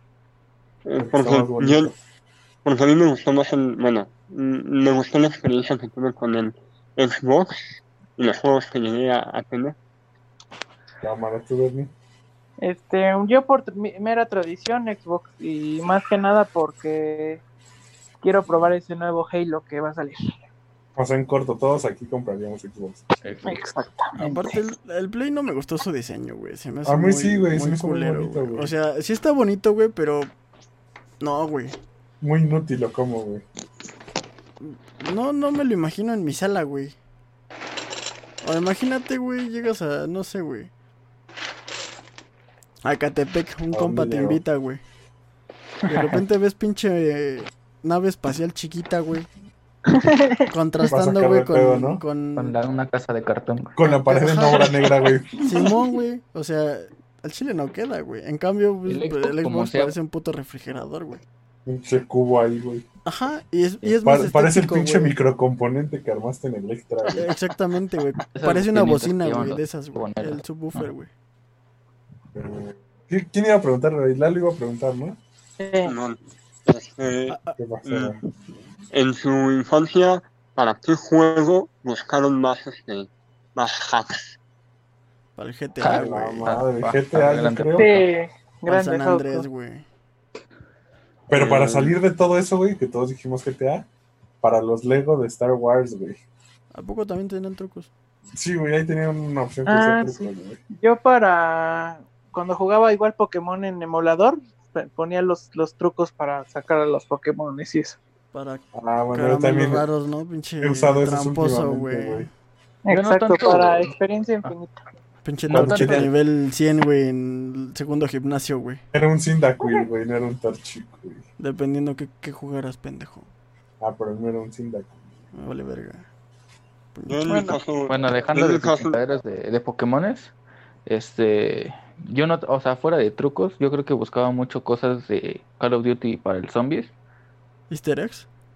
Está Porque más bonito. yo. Porque a mí me gustó más el. Bueno, mm, me gustó la experiencia que tuve con el Xbox y los juegos que llegué a, a tener. Cámara, tú, Bernie. Este, yo por tr- mi- mera tradición Xbox y más que nada porque quiero probar ese nuevo Halo que va a salir. O sea, en corto, todos aquí compraríamos Xbox. Exactamente. Aparte, el, el Play no me gustó su diseño, güey. Se me hace A mí muy, sí, güey, se muy me hizo muy culero, bonito, güey. güey. O sea, sí está bonito, güey, pero... No, güey. Muy inútil, ¿o cómo, güey? No, no me lo imagino en mi sala, güey. O imagínate, güey, llegas a, no sé, güey. A Catepec, un ¿A compa dónde te llego? invita, güey. De repente ves pinche eh, nave espacial chiquita, güey. Vas a Contrastando, güey, con, sacar de pedo, ¿no? con- Con la- una casa de cartón. güey. Con la pared en Ajá. obra negra, güey. Simón, güey. O sea, al chile no queda, güey. En cambio, pues, El el Xbox, Xbox, como sea. parece un puto refrigerador, güey. Pinche cubo ahí, güey. Ajá, y es, Eh, y es Pa- más parece el estético, pinche güey. microcomponente que armaste en el extra, güey. Exactamente, güey. Esas Parece una bocinitas bocina, que llevan güey, los de esas, güey. boneros. El subwoofer, Ah. güey. Eh, ¿qui- ¿Quién iba a preguntar? güey? Lalo iba a preguntar, ¿no? Eh, Simón. Este, Ah, ¿Qué pasó? Mm. en su infancia, ¿para qué juego buscaron más, este, más hacks? Para el A GTA, Ah, la güey. ma- madre, Va, GTA, yo adelante. creo. sí, Para grande San Theft Auto. Andrés, güey. Pero para mm. Eh. salir de todo eso, güey, que todos dijimos GTA, para los Lego de Star Wars, güey. ¿A poco también tenían trucos? Sí, güey, ahí tenía una opción que Ah, sea sí. truco, güey. Yo para cuando jugaba igual Pokémon en emulador, pe- ponía los, los trucos para sacar a los Pokémon y eso. Para Ah, bueno, yo caramba, también raros, ¿no? Pinche he usado esos tramposo, últimamente, güey. güey. Yo no Exacto, tanto, para güey. experiencia infinita. Pinche No, torchito tanto. nivel 100, güey, en el segundo gimnasio, güey. Era un Cyndaquil, güey, no era un Torchic, güey. Dependiendo qué, qué jugaras, pendejo. Ah, pero no era un Cyndaquil. Me vale verga. Yo en mi Bueno. caso, Bueno, dejando En mi de caso- chingaderas de, de Pokémones, este, yo no, o sea, fuera de trucos, yo creo que buscaba mucho cosas de Call of Duty para el zombies, ¿Easter eggs?